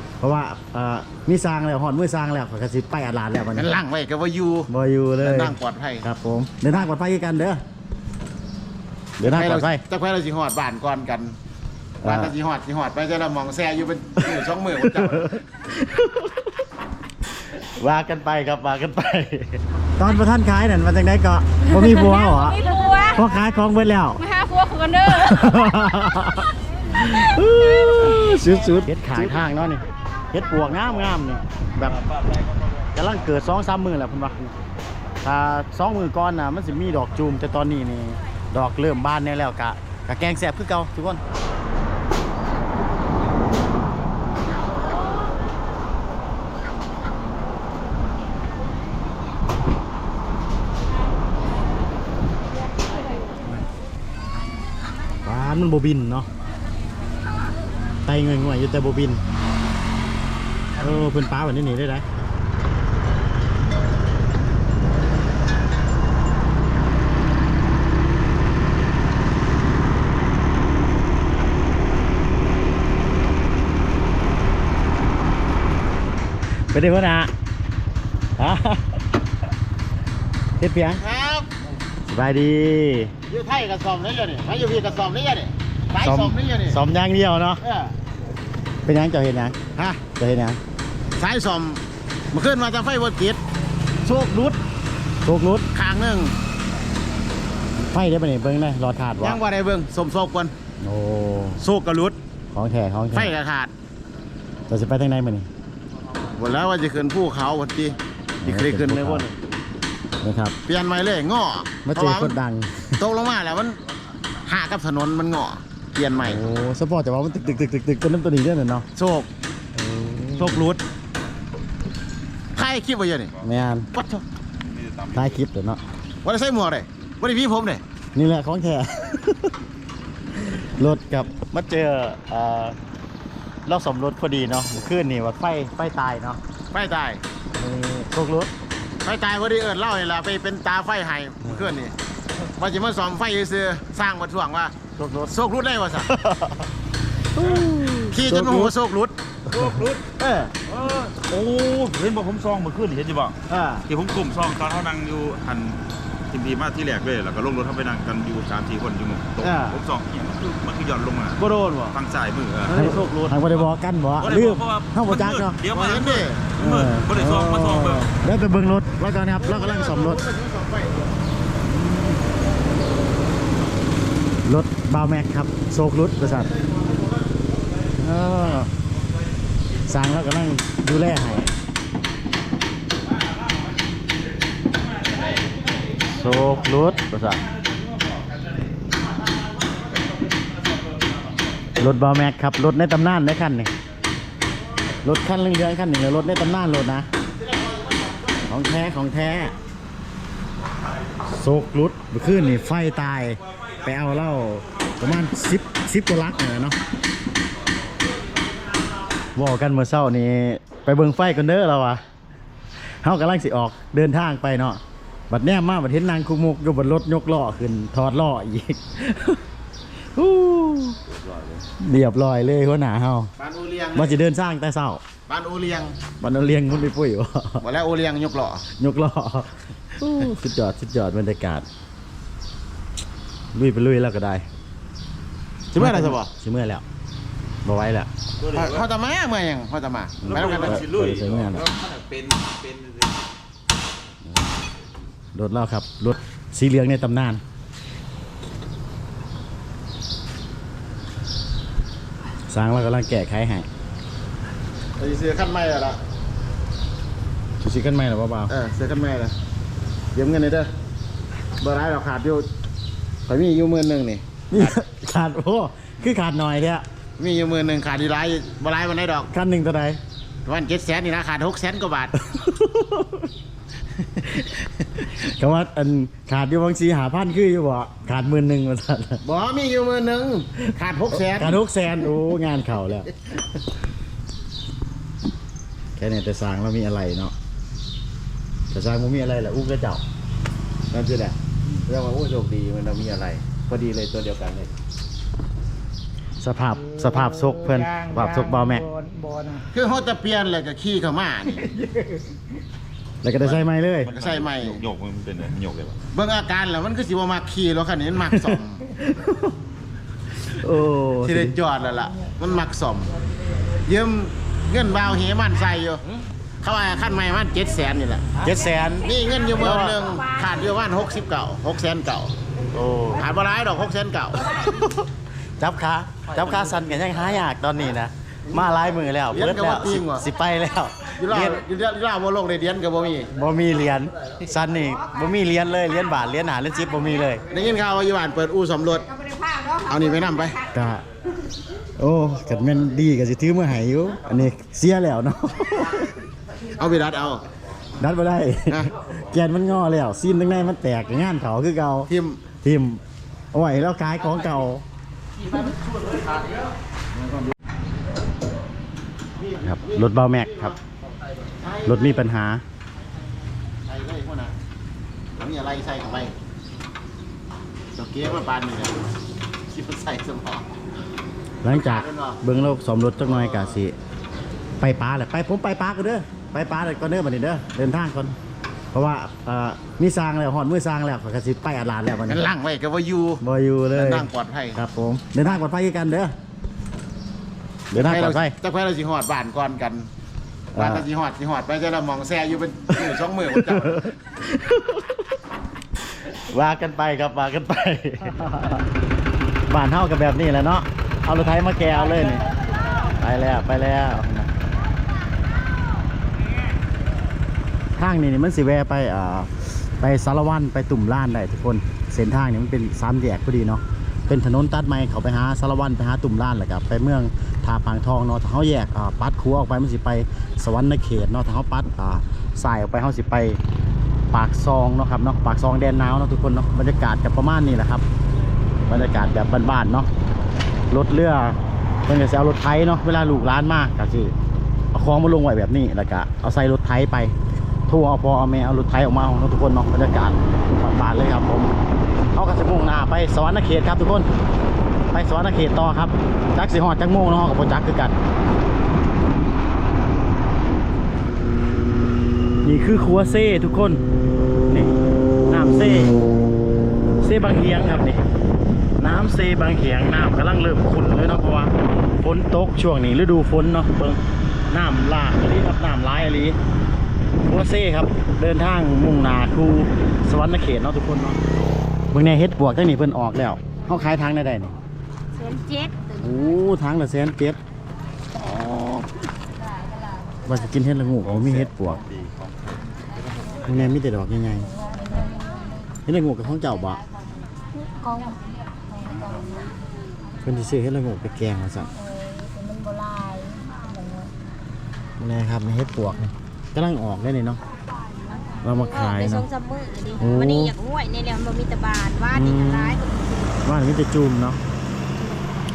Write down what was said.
เพราะว่าเอ่อมีสร้างแล้วหอนมือสร้างแล้วข้อยก็สิไปอาลานแล้วบัดงั้นี้นล่างไว้ก็ว่าอยู่บ่อยู่เลย นั่งปลอดภัยครับผมเดินทางปลอดภัยกันเด้อเดินทางปลอดภัย จะแค่เราสิหอดบ้านก่อนกันอ่าบ้านก็สิหอดสิหอดไปจะเรามองแซ่อยู่เป็นมือสองมือหมดจับว่ากันไปครับว่ากันไป ตอนประท่านขายนั่นมาจากไหนก็บ่มีผัวเหรอไม่รู้วะพอขายของเบิดแล้ว มาหาผัวคื อกันเด้อสุดสุดเฮ็ดขายทางเนาะนี่เฮ็ดปวกงามงามนี่แบบกำลังเกิดสองสามมือแหละเพิ่นว่าถ้าสองมือก่อนน่ะมันสิมีดอกจูมแต่ตอนนี้นี่ดอกเริ่มบานแน่แล้วกะกะแกงแซ่บคือเก่าทุกคนานมันโบบินเนาะไตเงยงวยอยู่แต่โบบินเออเพิ่นปลาแบบนี้หนีได้ไดไปได้พ่อนะฮะเฮ็ดเปียง บสบายดีอยู่ไทยกระสอบนี่อยู่นี่มาอยู่พี่กระสอบนี่อยู่นี่สายสอบนี่อยู่นี่สอมอย่างเดียวเนาะเออเป็นหยังเจ้าเห็นยังฮะเจ้าเห็นยังสายสอมมาขึ้นมาจากไฟบนกิดโชครุดถูกรุดข้างหนึงไฟได้ปะเนี่ยเบิ่งได้รอขาดวะยังว่าได้เบิ่งสมโซกก่อนโอ้โซกกระรุดของแท้ของไฟแท้กระขาดจะสิไปทางไหนมานี่หมดแล้วว่าจะขึ้นภูเขาวันที่ที่เคยขึ้นในบน นะครับเปลี่ยนใหม่เลยง้อมาเจอคนดังตกลงมาแล้วมันหากับถนนมันง้อเปลี่ยนใหม่โอ้สปอร์ตแต่ว่ามันตึกตึกตึกตึกตึกตัวนั้นตัวนี้เด้อเนาะโชคโชครุดใครคลิปไว้เยอะนี่แม่นวัดโชท้ายคลิปเด้อเนาะว่าได้ใส่หมวกเลยว่าได้พี่ผมเลยนี่แหละของแท้รถกับมาเจอเอ่อเราสมรถพอดีเนาะขึ้นนี่ว่าไฟไฟตายเนาะไฟตายนี่ถูกรถ ไฟตายพอดีเอิญเล่านี่แหละไปเป็นตาไฟให้เพื่อนนี่ว่าจะมาสอมไฟซื้อๆสร้างมาถ่วงว่าถูกรถโชครุดได้วะสัขี่จนมาหัวโชครุดโลกรุดเออเออโอ้เห็นบอกผมซองเมื่อคืนนี่เห็นจีบอกอ่าที่ผมกลุ่มซองตอนเขานั่งอยู่หัน ทีมพีมาที่แรกเลยแล้วก็ลงรถเข้าไปนั่งกันอยู่สามสี่คนอยู่ตรงผมซองเนี่ยมันคือมันคือหย่อนลงมาบ่โดนบ่ฟังสายมือเออ ให้โชครถทางบ่ได้บอกกันบ่บ่ได้ลืบอมกเพราะว่าเฮาบ่จักเนาะเดี๋ยวมามาเห็นดิเมื่อบ่ได้ซองมาซองเบิ่งเดี๋ยวไปเบิ่งรถไว้ก่อนนะครับเรากำลังซ่อมรถ รถบาวแม็กครับโซกรุดบริษัทเออสั่งแล้วกำลังดูแลให้ กรุดบริษัทรถบาแม็กครับ รถในตำนานในคันนี่รถคันเรื่องๆคันหนึ่งรถในตำนานรถนะ ของแท้ของแท้โศกรุดเมื่อคืนนี่ไฟตาย ไปเอาเหล้าประมาณสิบสิบกว่าลักเนี่ยเนาะบอกกันเมื่อเช้านี้ ไปเบิงไฟกันเด้อเราอะเฮากำลังสิออกเดินทางไปเนาะ บัดแนมมาบัดเห็นนางคุกมุกอยู่บนรถยกล้อขึ้นถอดล้ออีกฮู้เรียบร้อยเลยหัวหน้าเฮาบ้านโอเลียงว่าสิเดินสร้างแต่เช้าบ้านโอเลียงบัดนั้นเลี้ยงคุณไปปุ้ยบ่บอกแล้วโอเลียงยกหล่อยกล้ออู้สุดยอดสุดยอดบรรยากาศลุยไปลุยแล้วก็ได้ใช่ไหมอะไรสบอชิเมื่อแล้วบ่ไหว้แล้วเขาจะมาเมื่อยังเขาจะมาไปแล้วกันเอนะอเออใช้เมื่อแล้วเป็นเป็น รถเล่าครับ รถสีเหลืองในตำนาน สร้างแล้วกำลังแก้ไขให้ไปซื้อขั้นไม่แล้วล่ะชูชิกันไหมหรอเปล่าเออซื้อขั้นไม่แล้วเดี๋ยวเงินเลยเด้อบ่ได้เราขาดอยู่ข่อยมีอยู่หมื่นหนึ่งนี่นี่ ขาดโอ้คือขาดหน่อยเนี่ยมีอยู่หมื่นหนึ่งขาดดีไรบ่ไรวันไหนดอกขั้นหนึ่งตัวใดวันเจ็ดแสนนี่นะขาดหกแสนกว่าบาท คำว่าอันขาดอยู่บางสีหาพันคืออยู่บ่ขาดหมื่นหนึ่งมาสั่นบ่มีอยู่หมื่นหนึ่งขาดหกแสนขาดหกแสนโอ้งานเข่าแล้ว แค่นี้แต่สร้างแล้วมีอะไรเนาะแต่สร้างมันมีอะไรแหละอุ้มกระเจ้านั่นคือแหละเรียกว่าโอ้โชคดีมันเรามีอะไร พอดีเลยตัวเดียวกันเลย สภาพสภาพซกเพิ่นสภาพซกเบาแม็กบอลคือเขาจะเปลี่ยนเลยก็ขี่เข้ามานี่ แล้วก็ได้ใส่ไม้เลยใส่ไม้โยกมันเป็นอะไรมันโยกเลยวะเบิ่งอาการแล้วมันคือสิบ่มักขี่รถคันนี้มันมักซ่อมโอ้ที่ได้จอดแล้วล่ะ มันมักซ่อมยืมเงินบาวเฮมันใส่อยู่ เขาว่าคันใหม่มัน700,000นี่แหละ เจ็ดแสนนี่เงินอยู่เบิ่งนึงขาดอยู่ประมาณ60เก่า600,000เก่าโอ้ขาดบ่หลายดอก600,000เก่า จับขาจับขาสั่นกันยังหายากตอนนี้นะมาหลายมือแล้วเรียนเบิดกับแล้วว่าติ้งว่ะสิไปแล้ว อยู่ลาเรีวยนอยู่ลาวอยู่ลาวบ่ลงได้เรียนก็บ่มีบ่มีเหรียญสั่นนี่บ่มีเหรียญเลยเหรียญบาทเหรียญหาเหรียญสิบบ่มีเลยได้ยินข่าวว่าอยู่บ้านเปิดอู่สำรวจเอานี่ไปนํไปกะโอ้กัดแม่นดีก็สิถือมือให้อยู่อันนี้เสียแล้วเนาะเอาไปดัดเอาดัดบ่ได้นะแกนมันงอแล้วซีนตั้งในมันแตกงานเขาคือเก่าทิมทิมเอาไว้แล้วขายของเก่าครับรถเบาแม็กครับ รถมีปัญหาใส่เลยพวกน่ะมีอะไรใส่เข้าไปดอกเกี้มาปานนี่แหละสิมันใส่สมองหลังจากเบิ้งโลกสมรถจักหน่อยกะสิ ไปป้าแหละไปผมไปป้าก็เด้อไปป้าเลยก็เด้อบัดนี้เด้อเดินทางก่อนเพราะว่าเอ่อมีสร้างแล้วหอดมือสร้างแล้วก็สิไปอาลานแล้วบัดกันนี้ล่างไว้ก็ว่าอยู่บ่อยู่เลยนั่งปลอดภัยครับผมเดินทางปลอดภัยคือกันเด้อเดินทางปลอดภัยจะไปเราสิหอดบ้านก่อนกันอ่า บ้านเราสิหอดสิหอดไปจะเรามองแซ่อยู่เป็นอยู่สองมือคนเจ้าว่ากันไปครับว่ากันไป บ้านเฮากับแบบนี้แหละเนาะเอารถไถมาแกเอาเลยนี่ไปแล้วไปแล้วทางนี้นี่มันสิแวะไปอ่าไปสารวันไปตุ่มล้านได้ทุกคน เส้นทางนี่มันเป็นสามแยกพอดีเนาะ เป็นถนนตัดใหม่เขาไปหาสารวันไปหาตุ่มล้านแหละครับไปเมืองทาปางทองเนาะถ้าเขาแยกปัดคัวออกไปมันสิไปสวรรค์เขตเนาะถ้าเขาปัดสายออกไปเขาสิไปปากซองเนาะครับเนาะปากซองแดนหนาวเนาะทุกคนเนาะบรรยากาศกับประมาณนี้แหละครับ บรรยากาศแบบบ้านๆเนาะรถเรือเพิ่นก็สิเอารถไถเนาะเวลาลูกร้านมากก็สิเอาของมาลงไว้แบบนี้แล้วก็เอาใส่รถไถไปทั่วเอาพอเอาแม่เอารถไถออกมาเนาะทุกคนเนาะบรรยากาศบ้านๆเลยครับผม เอากระสมุ่งหน้าไปสวรรค์เขตครับทุกคน ไปสวรรค์เขตต่อครับ จักสิฮอดจักโมงเนาะกับโปรจักคือกัน นี่คือครัวเซ่ทุกคน นี่น้ำเซ่เซ่บางเฮียงครับนี่น้ำเซบางเขียงน้ำกำลังเริ่มขุ่นเลยเนาะเพราะว่าฝนตกช่วงนี้ฤดูฝนเนาะเบิ่งน้ำหลากอะไรครับน้ำร้ายอะไรครัวเซ่ครับเดินทางมุ่งหนาคูสวรรค์เขตเนาะทุกคนเนาะ บิ่งในเฮ็ดบวกตั้งนี่เพิ่นออกแล้วเขาขายทางได้ได้นี่เซนเจ็ดโอ้ทางละแสนเจ็ดอ๋อว่าจะกินเฮ็ดละงูเขามีเฮ็ดปวกดีของข้างในมีแต่ดอกยังไงเฮ็ดละงูกับของเจ้าบ่กองเพิ่นสิซื้อเฮ็ดละงูไปแกงว่าซั่นเออเป็นมันโบราณอย่างเงี้ยนี่ครับในเฮ็ดปวกนี่กำลังออกได้นี่เนาะ เรามาขายไปส่เนาะ งซัมเมอร์ดิโอ้ วันนี้อยากห้วยในเนี่ยมันมีแตะบานว่านี่กันร้ายกว่าว่านมีแต่จุ่มเนาะ